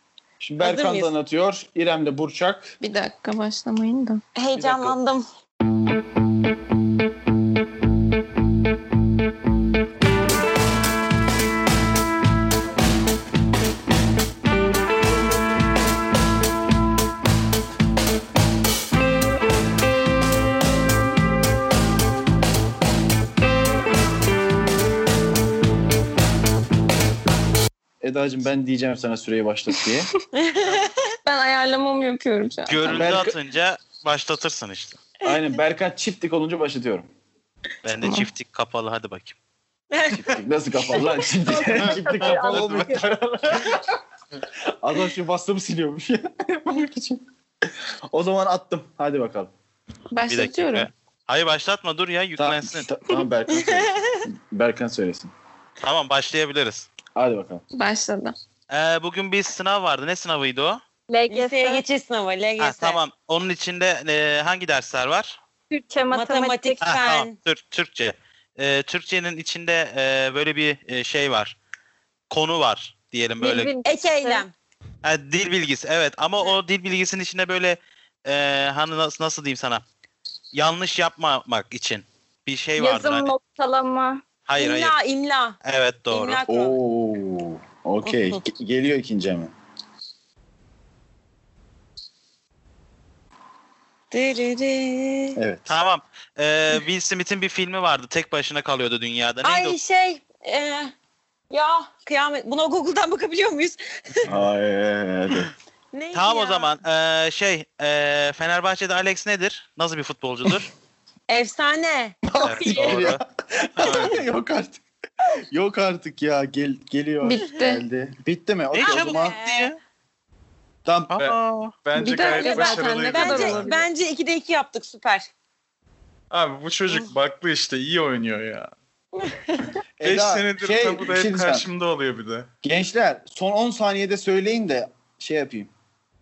Şimdi Hazır Berkan mıyız? da anlatıyor. İrem de Burçak. Bir dakika başlamayın da. Heyecanlandım. Eda'cığım ben diyeceğim sana süreyi başlat diye. Ben ayarlamamı yapıyorum şu an. Görüldü Berk- atınca başlatırsın işte. Aynen Berkan çiftlik olunca başlatıyorum. Ben de çiftlik kapalı hadi bakayım. Çiftlik nasıl kapalı lan çiftlik? çiftlik kapalı mı? Adam şimdi WhatsApp'ı siliyormuş. Yapmak için. o zaman attım. Hadi bakalım. Bir dakika. Başlatıyorum. Hayır başlatma dur ya yüklensin. Ta- tamam Berkan söylesin. Berkan söylesin. Tamam başlayabiliriz. Hadi bakalım. Başladı. Ee, bugün bir sınav vardı. Ne sınavıydı o? Liseye LGS, geçiş sınavı, LGS. Ha, tamam. Onun içinde e, hangi dersler var? Türkçe, matematik. Matematik, Ha, fen. tamam. Tür- Türkçe. Ee, Türkçenin içinde e, böyle bir e, şey var. Konu var diyelim böyle. Bilbil, Ek eylem. Ha, dil bilgisi evet ama o dil bilgisinin içinde böyle e, hani nasıl, nasıl diyeyim sana yanlış yapmamak için bir şey vardı. Yazım Hani. noktalama. Hayır hayır. imla, imla. Evet doğru. İmla kuralı. Oo. Okey. Ge- Geliyor ikinci hemen. Dırırı. Evet. Tamam. E, Will Smith'in bir filmi vardı. Tek başına kalıyordu dünyada. Neydi Ay şey e, ya kıyamet. Buna Google'dan bakabiliyor muyuz? Hayır. Neydi o? Tamam o ya? zaman. E, şey e, Fenerbahçe'de Alex nedir? Nasıl bir futbolcudur? Efsane. evet, doğru. Yok artık. Yok artık ya. Gel, geliyor. Bitti. Geldi. Bitti mi? Ne Okey o çabuk Ee. zaman. gitti ya. Tam Aa. Bence Bir dakika gayet zaten, ne başarılıydı. kadar Bence olabilir? bence 2'de 2 yaptık süper. Abi bu çocuk baklı işte iyi oynuyor ya. 5 Eda, senedir şey, tabuda bir şey hep diyeceğim. karşımda oluyor bir de. Gençler son 10 saniyede söyleyin de şey yapayım.